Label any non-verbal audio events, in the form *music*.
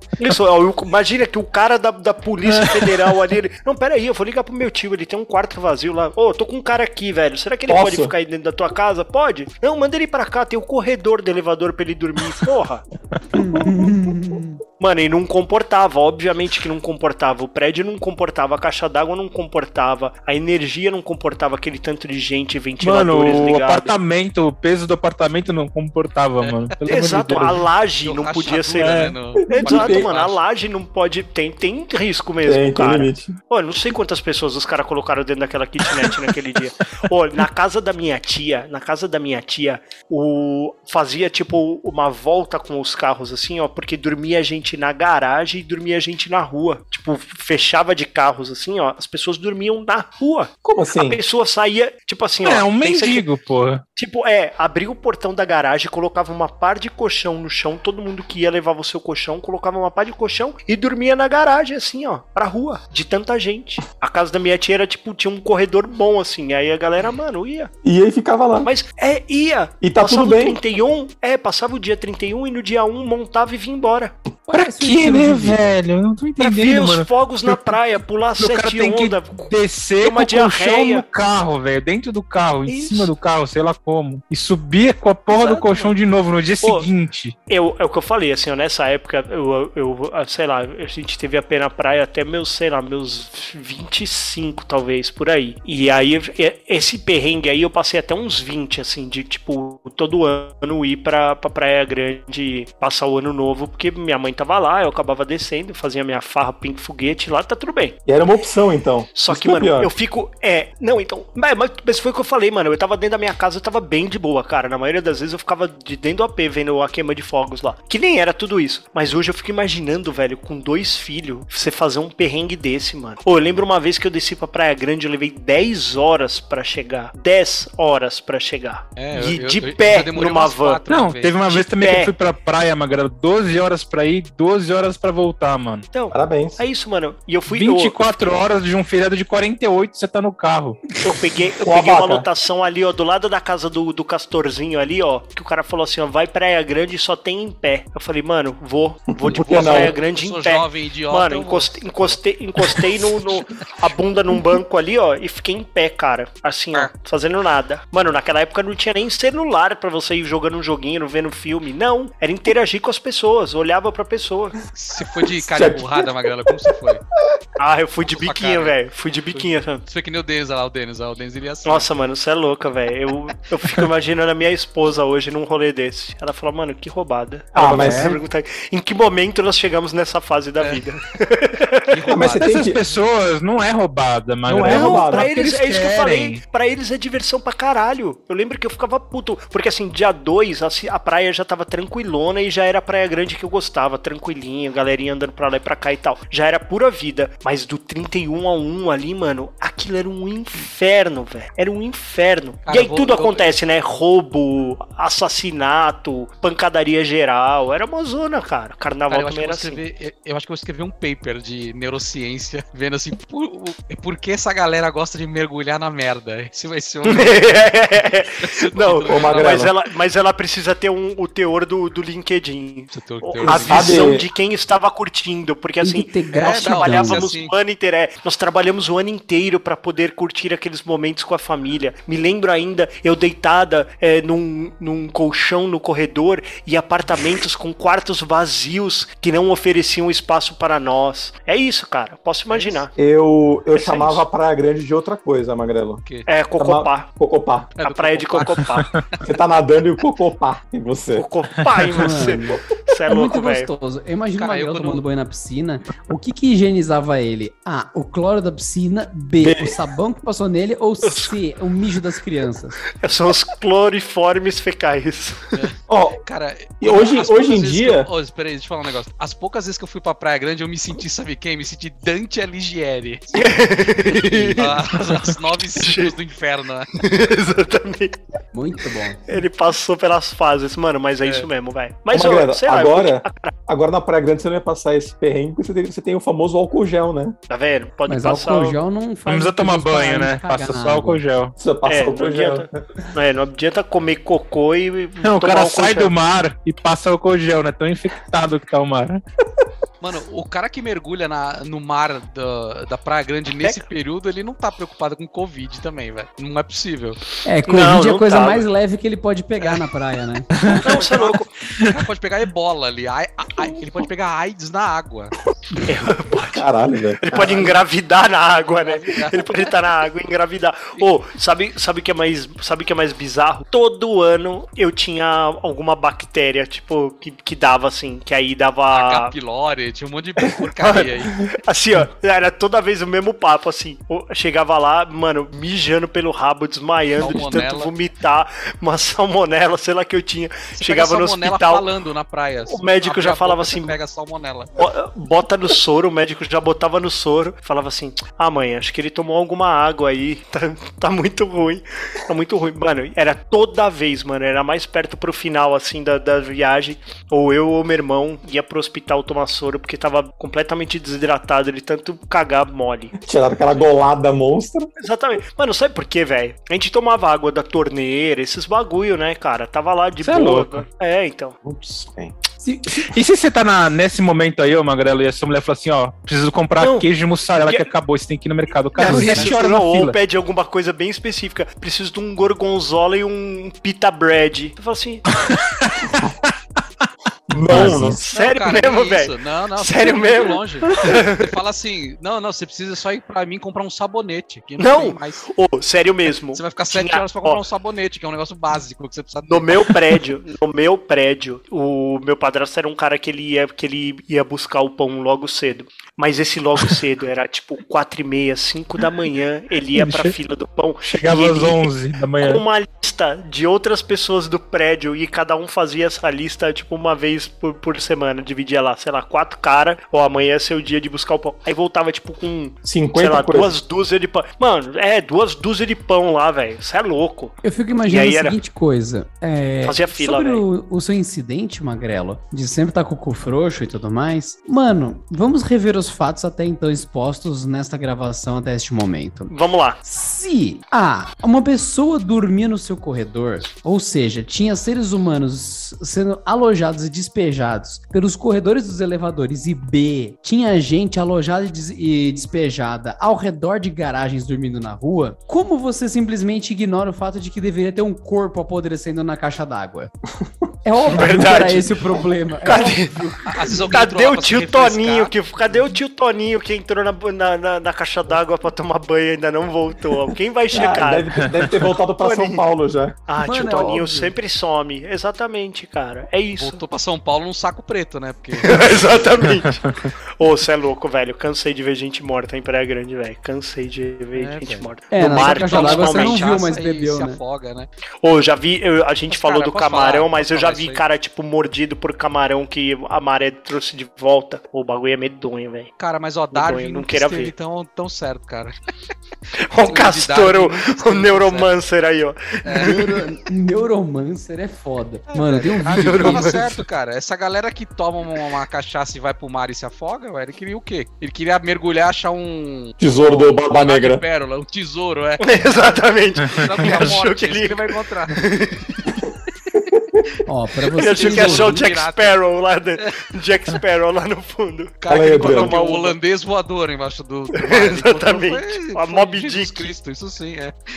Isso, ó, eu- imagina que o cara da, da É. Polícia Federal ali. Ele, não, peraí, eu vou ligar pro meu tio, ele tem um quarto vazio lá. Ô, tô com um cara aqui, velho. Será que ele Posso? pode ficar aí dentro da tua casa? Pode? Não, manda ele pra cá, tem o corredor do elevador pra ele dormir, porra. Mano, e não comportava, obviamente que não comportava. O prédio não comportava, a caixa d'água não comportava, a energia não comportava aquele tanto de gente, Mano, ventiladores o ligados. apartamento, o É. peso do apartamento não comportava, mano. Pelo amor de Exato, Deus. a laje Deu não podia ser. rachadura, né, no- Exato, Exato, Tem- mano. A laje não pode. Tem, tem risco mesmo, É, tem, tem cara. limite. Olha, não sei quantas pessoas os caras colocaram dentro daquela kitnet naquele dia. Olha, na casa da minha tia, na casa da minha tia, o fazia tipo uma volta com os carros assim, ó, porque dormia gente na garagem e dormia gente na rua. Tipo, fechava de carros assim, ó, as pessoas dormiam na rua. Como A assim? pessoa saía, tipo assim, ó. *laughs* É, um pensa que- mendigo, porra. Tipo, é, abria o portão da garagem, colocava uma par de colchão no chão, todo mundo que ia levava o seu colchão, colocava uma par de colchão e dormia na garagem, assim, ó, pra rua, de tanta gente. A casa da minha tia era, tipo, tinha um corredor bom, assim, aí a galera, mano, ia. E aí ficava lá. Mas, é, ia. E tá passava tudo bem. o 31, é, passava o dia 31 e no dia 1 montava e vinha embora. Pra Parece um quê, estilo né, de vida. velho? Eu não tô Pra ver entendendo, os mano. fogos na praia, pular O cara sete tem que onda. descer Tem uma com o colchão diarreia. no carro, velho. Dentro do carro, em Isso. cima do carro, sei lá como. E subir com a porra Exato, do colchão de novo no dia Pô, seguinte. Eu, é o que eu falei, assim, ó, nessa época, eu, eu, eu- sei lá, a gente teve a pena praia até meus, sei lá, meus 25, talvez, por aí. E aí, e- esse perrengue aí, eu passei até uns 20, assim, de, tipo, todo ano ir pra, pra Praia Grande passar o ano novo, porque minha mãe tava lá, eu acabava descendo, fazia minha farra, pinto foguete lá, tá tudo bem. E era uma opção, então. Só Isso que, é mano, pior. eu fico. É, não, então. Mas, mas- mas foi o que eu falei, mano. Eu tava dentro da minha casa, eu tava bem de boa, cara. Na maioria das vezes eu ficava de dentro do AP vendo a queima de fogos lá. Que nem era tudo isso. Mas hoje eu fico imaginando, velho, com dois filhos, você fazer um perrengue desse, mano. Ô, eu lembro uma vez que eu desci pra Praia Grande, eu levei 10 horas pra chegar. 10 horas pra chegar. É, e de pé demorei numa umas van. quatro Não, teve um uma de vez também que pé. eu fui pra praia, Magrela. 12 horas pra ir, 12 horas pra voltar, mano. Então, Parabéns. é isso, mano. E eu fui. eu- 24 horas de um feriado de 48, você tá no carro. Eu peguei, eu Ô, peguei uma Abaca. lotação ali, ó, do lado da casa do, do Castorzinho ali, ó, que o cara falou assim, ó, vai Praia Grande e só tem em pé. Eu falei, mano, vou, vou de Por que boa não? Praia Eu é Grande em sou pé. jovem, idiota. Mano, eu vou. encostei, encostei, encostei no, no- a bunda num banco ali, ó, e fiquei em pé, cara. Assim, É. ó, fazendo nada. Mano, naquela época não tinha nem celular pra você ir jogando um joguinho, vendo filme. Não, era interagir com as pessoas, olhava pra *laughs* pessoa. Você foi de cara emburrada, Magrela, como você foi? Ah, eu fui de biquinha, Sacana. velho. Fui de biquinha, sabe? Você foi que nem o Denis lá, o Denis. lá, O Denis ele ia assim. Nossa, mano, você é louca, velho. Eu, *laughs* eu fico imaginando a minha esposa hoje num rolê desse. Ela fala, mano, que roubada. Ah, Ela vai mas- se perguntar, em que momento nós chegamos nessa fase da É. vida? que mas você roubada. tem Essas que- pessoas não é roubada, Magrela. é roubada. pra porque eles, é isso que eu querem. falei. Pra eles é diversão pra caralho. Eu lembro que eu ficava puto. Porque assim, dia 2, a, ci- a praia já tava tranquilona e já era a praia grande que eu gostava. Tranquilinho, galerinha andando pra lá e pra cá e tal. Já era pura vida. Mas do 31 a 1 ali, mano, aquilo era um inferno, velho. Era um inferno. Cara, e aí eu vou- tudo eu- acontece, né? Roubo, assassinato, pancadaria geral. Era uma zona, cara. Carnaval Cara, eu, também acho que eu, era vou assim. *laughs* escrever, eu- eu acho que eu vou escrever um paper de neurociência, *laughs* vendo assim, por, o- por que essa galera gosta de mergulhar na merda? Esse vai *laughs* ser um. *laughs* Não, Ô, Magrela. mas ela, mas ela precisa ter um, o teor do, do LinkedIn. A Sabe- visão de quem estava curtindo, porque assim, ter nós É, não, trabalhávamos assim- o ano inteiro, é, nós trabalhamos o ano inteiro para poder curtir aqueles momentos com a família. Me lembro ainda eu deitada é, num, num colchão no corredor e apartamentos com quartos vazios que não ofereciam espaço para nós. É isso, cara. Posso imaginar. Eu, eu É isso. chamava a Praia Grande de outra coisa, Magrelo. É, Cocopá. Cocopá. A praia de É Cocopá. Você tá nadando e o cocopá em você. Cocopá em *laughs* você. Mano. Você é É muito louco, velho. gostoso. Eu imagino Cara, o Magrelo eu quando- tomando banho na piscina. O que que higienizava ele? A. O cloro da piscina. B. O sabão que passou nele. *laughs* Ou C. O mijo das crianças. São os *laughs* cloriformes fecais. Ó, Cara, E hoje- hoje as poucas em vezes dia- que Eu, Ô, espera aí, deixa eu falar um negócio. As poucas vezes que eu fui pra Praia Grande, eu me senti, sabe quem? Me senti Dante Alighieri. Ah, as, as nove círculos do inferno, né? Exatamente. Muito bom. Ele passou pelas fases, mano, mas é, É. isso mesmo, velho. Mas, Ô, Magrela, ó, sei lá, eu- agora, agora na Praia Grande você não ia passar esse perrengue porque você tem, você tem o famoso álcool gel, né? tá vendo? Pode Mas passar. álcool o- gel não faz. Não precisa as tomar pessoas banho, pararem né? de cagar Passa na só álcool água. gel. Precisa passar É, não álcool gel. adianta, é, não adianta comer cocô e. Não, o tomar cara álcool sai gel. do mar e passa álcool gel, né? Tão infectado que tá o mar. Mano, o cara que mergulha na, no mar da, da Praia Grande nesse período, ele não tá preocupado com Covid também, velho. Não é *laughs* possível. É, Covid Não, é não a coisa tava. mais leve que ele pode pegar na praia, né? Não, você é louco. O cara pode pegar ebola ali. ai- ai- ele pode pegar AIDS na água. *laughs* Caralho, velho. Ele pode engravidar na água, né? Ele pode estar na água e engravidar. Ô, sabe, sabe o que é mais, sabe o que é mais bizarro? Todo ano eu tinha alguma bactéria, tipo, que, que dava assim, que aí H. dava pylori, tinha um monte de *laughs* porcaria aí. assim, ó, era toda vez o mesmo papo assim. Ô, Chegava lá, mano, mijando pelo rabo, desmaiando de tanto Salmonela. vomitar, uma salmonela, sei lá que eu tinha. Você Chegava pega no salmonela hospital, falando na praia. o médico Abre já a falava boca, você assim- Pega salmonela. Bo- Bota no soro, o médico já botava no soro, falava assim: Ah, mãe, acho que ele tomou alguma água aí, tá, tá muito ruim, tá muito ruim. Mano, era toda vez, mano, era mais perto pro final, assim, da, da viagem, ou eu ou meu irmão ia pro hospital tomar soro, porque tava completamente desidratado, ele tanto cagar mole. Tiraram aquela golada monstra. Exatamente. Mano, sabe por quê, velho? A gente tomava água da torneira, esses bagulho, né, cara? Tava lá de Cê é louco. É, então. Ups, hein. Se- se- E se você tá na- nesse momento aí, ô Magrelo, e a sua mulher fala assim, ó, preciso comprar Não. queijo de mussarela que Que- acabou, você tem que ir no mercado. Cara, Não, é sete isso, horas na não, ou fila. pede alguma coisa bem específica. Preciso de um gorgonzola e um pita bread. Eu *laughs* falo assim, Não, não. sério cara, mesmo, que isso? velho? Não, não. você Sério foi muito mesmo? Longe. Você fala assim, não, não, você precisa só ir pra mim comprar um sabonete. que Não. tem mais. Ô, sério mesmo. Você vai ficar sete Tinha- horas pra comprar ó. um sabonete, que é um negócio básico que você precisa No meu prédio, no meu prédio, o meu padrasto era um cara que ele ia, que ele ia buscar o pão logo cedo. Mas esse logo *laughs* cedo era tipo 4 e meia, 5 da manhã, ele ia Ele pra che- fila do pão. Chegava e às ele- 11 da É. com manhã. uma lista de outras pessoas do prédio e cada um fazia essa lista, tipo, uma vez por, por semana. Dividia lá, sei lá, quatro caras, ou amanhã é seu dia de buscar o pão. Aí voltava, tipo, com, sei 50 lá, coisas. duas dúzias de pão. Mano, é, duas dúzias de pão lá, velho. Isso é louco. Eu fico imaginando E aí a era- seguinte coisa. é, Fazia fila, né? Sobre velho. o, o seu incidente, Magrelo, de sempre estar com o cu frouxo e tudo mais. Mano, vamos rever os fatos até então expostos nesta gravação até este momento. Vamos lá. Se A. Uma pessoa dormia no seu corredor, ou seja, tinha seres humanos sendo alojados e despejados pelos corredores dos elevadores, e B. Tinha gente alojada e des- e despejada ao redor de garagens dormindo na rua, como você simplesmente ignora o fato de que deveria ter um corpo apodrecendo na caixa *laughs* d'água? É óbvio que Verdade. era esse o problema. É Cadê, Às vezes alguém entrou cadê lá o pra se tio refrescar. Toninho? Que, cadê o tio Toninho que entrou na, na, na- na caixa d'água pra tomar banho e ainda não voltou? Quem vai Ah, checar? deve, ter- deve ter voltado *laughs* pra São Paulo já. Ah, Mano, tio é Toninho óbvio. sempre some. Exatamente, cara. É isso. Voltou pra São Paulo num saco preto, né? *laughs* Porque *laughs* Exatamente. Ô, você é louco, velho. Cansei de ver gente morta em Praia Grande, velho. Cansei de ver É, gente velho. morta. É, no na mar, caixa d'água você não principalmente. viu, mas Cachaça e bebeu, se né? afoga, né? Ô, já vi. eu- a gente Mas, falou cara, do posso camarão, falar? mas eu Posso já falar vi isso aí? cara, tipo, mordido por camarão que a maré trouxe de volta. Ô, o bagulho é medonho, velho. Cara, mas ó, eu Darwin não não queira queira ver. ver. ele tão, tão certo, cara. Ó, *laughs* o Castor, o- o, né? Neuromancer aí, ó. *laughs* É, Neuro- Neuromancer é foda. Mano, tem um vídeo. Ele *laughs* tava que- certo, cara. Essa galera que toma uma, uma cachaça e vai pro mar e se afoga, ué, ele queria o quê? Ele queria mergulhar, achar um. Tesouro do Barba uma Negra. Pérola, um tesouro, *laughs* é. Exatamente. Sabe que é a Achou morte, que que ele- ele... ele vai encontrar. Ó, pra Ele você achou que achou o Jack pirata. Sparrow lá, de- *laughs* Jack Sparrow lá no fundo. Cara, Fala aí, que Adriano. colocou o holandês voador embaixo do. do mar. *laughs* Ele Exatamente. encontrou- A Moby Jesus Dick. Cristo, isso sim, é.